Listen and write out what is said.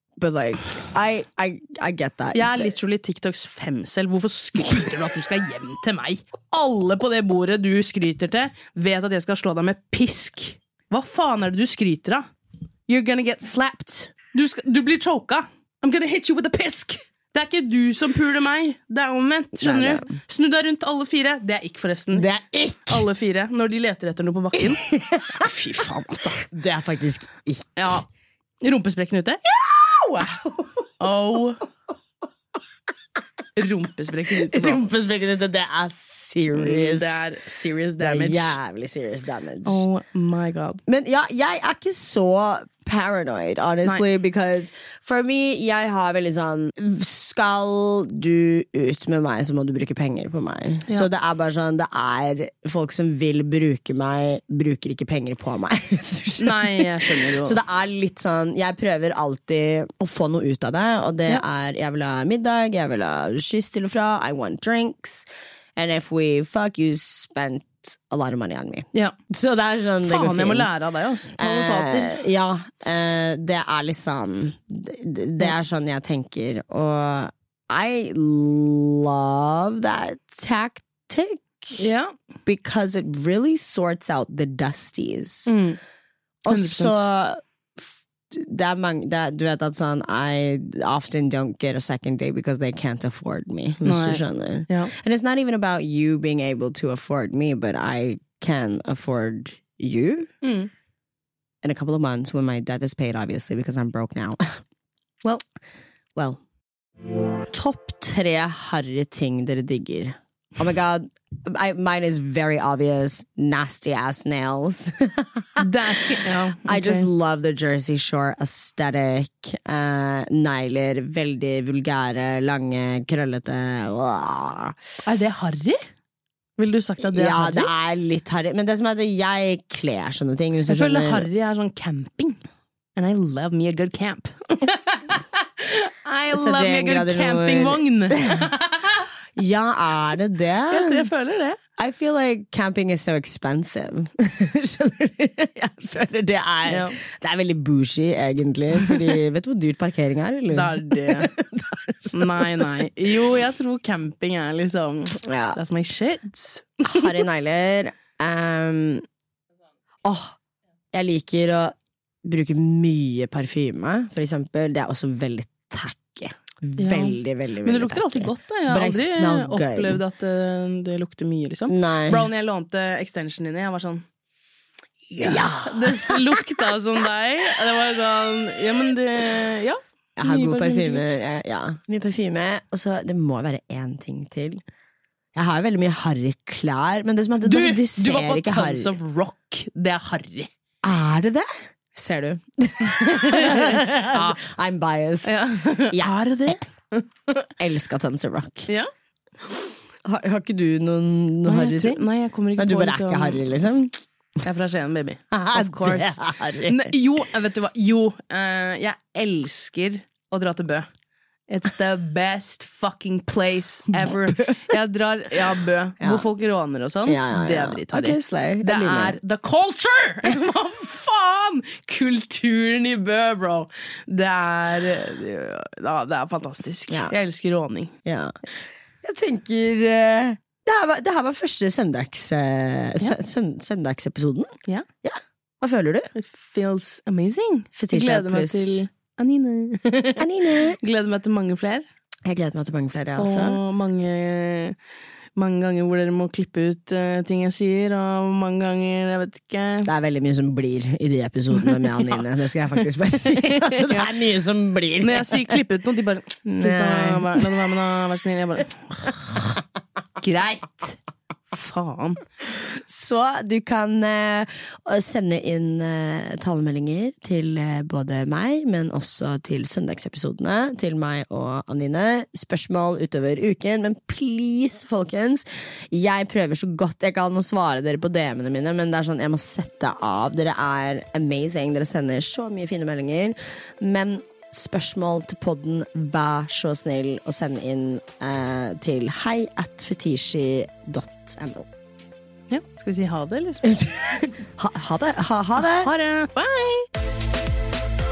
But like, I, I, I get that. Jeg er literally TikToks femsel. Hvorfor skryter du at du skal hjem til meg? Alle på det bordet du skryter til, vet at jeg skal slå deg med pisk. Hva faen er det du skryter av? You're gonna get slapped. Du, skal, du blir choka. I'm gonna hit you with a pisk. Det er ikke du som puler meg, det er omvendt. skjønner Nei, du? Snu deg rundt alle fire. Det er ikke, forresten. Det er ikke Alle fire. Når de leter etter noe på bakken. Fy faen, altså. Det er faktisk ikke Ja. Rumpesprekken ute? Oh. Rumpesprekken ute. Rumpesprekken ute, det er serious. Det er serious damage. Det er jævlig serious damage. Oh my god. Men ja, jeg er ikke så paranoid, honestly, because for me, jeg har veldig sånn Skal du ut med meg, så må du bruke penger på meg. Ja. Så det er bare sånn, det er folk som vil bruke meg, bruker ikke penger på meg. Nei, jeg skjønner jo. Så det er litt sånn Jeg prøver alltid å få noe ut av det, og det Ja. er Jeg vil ha middag, jeg vil ha kyss til og fra, I want drinks, and if we fuck, you spent a lot of money on me. ja. Så det er sånn Faen, jeg må lære av deg, altså. Eh, ja, eh, det er liksom det, det er sånn jeg tenker, og I love that tactic Yeah. because it really sorts out the dusties. Mm. Og så det er mange, det Du vet at sånn I often don't get a second date because they can't afford me. Hvis Nei. du skjønner. Ja. And it's not even about you being able to afford me, but I can afford you. Mm. in a couple of months when my debt is paid, obviously, because I'm broke now. Well. well. Topp tre harry ting dere digger. Oh my god, I, mine is very obvious. Nasty ass nails. that, er ikke ja, I just love the Jersey Shore aesthetic. Uh, negler, veldig vulgære, lange, krøllete. Uh. Er det harry? Ville du sagt at det er ja, harry? det er litt harry. Men det som er at jeg kler sånne ting. Jeg føler skjønner. harry er sånn camping. And I love me a good camp. I love me a good campingvogn. Ja, er det det? Jeg, jeg føler det. I feel like camping is so expensive. Skjønner du? Jeg føler det er Ja. Det er veldig bougie, egentlig. Fordi, vet du hvor dyrt parkering er? Eller? Det er det. Nei, nei. Jo, jeg tror camping er liksom Ja. That's my shit. Harry negler. Um, oh, jeg liker å bruke mye parfyme, for eksempel. Det er også veldig tacky. Veldig, veldig, veldig Men det lukter alltid godt. da Jeg har aldri opplevd at det, det lukter mye, liksom. Nei. Brownie, jeg lånte extension dine, jeg var sånn Ja. Det lukta som deg. Det var sånn Ja, men det Ja. Jeg har gode god parfyme, parfyme. eh, Ja, mye parfyme. Og så det må være én ting til. Jeg har veldig mye harry klær, men det som er det, Du, du var på Tons harry. of Rock. Det er harry. Er det det? Ser du? I'm biased. Ja. Er det? Elska Tons of Rock. Ja. Har, har ikke du noen, noen Nei, harry jeg ting? Nei, jeg kommer ikke nei, du på bare er ikke harry, liksom? Jeg er fra Skien, baby. Of course. Det er. Ne, jo, vet du hva? Jo, uh, jeg elsker å dra til Bø. It's the best fucking place ever. Jeg drar Ja, Bø. Ja. Hvor folk råner og sånn. Ja, ja, Det er dritharry. Okay, Det er the culture! Faen?! Kulturen i Bø, bro. Det er Ja, det er fantastisk. Ja. Jeg elsker råning. Ja. Jeg tenker eh, det, her var, det her var første søndags, eh, sø, søn, søndagsepisoden. Ja. Hva føler du? It feels amazing. Fetisha gleder meg til Anine. Anine. gleder meg til mange flere. Jeg gleder meg til mange flere, jeg også. Og mange, mange ganger hvor dere må klippe ut uh, ting jeg sier, og mange ganger Jeg vet ikke. Det er veldig mye som blir i de episodene med Anine. Det skal jeg faktisk bare si. Det er mye som blir. Når jeg sier klippe ut noe, de bare La det være med, da. Vær så snill. Jeg bare Greit. Faen. Så du kan eh, sende inn eh, talemeldinger til eh, både meg, men også til søndagsepisodene. Til meg og Anine. Spørsmål utover uken. Men please, folkens, jeg prøver så godt jeg kan å svare dere på DM-ene mine, men det er sånn, jeg må sette av. Dere er amazing. Dere sender så mye fine meldinger. Men spørsmål til podden, vær så snill å sende inn eh, til hei at fetisji.no. Ja, skal vi si ha det, eller? Ha, ha det. Ha, ha det. Ha det. Bye!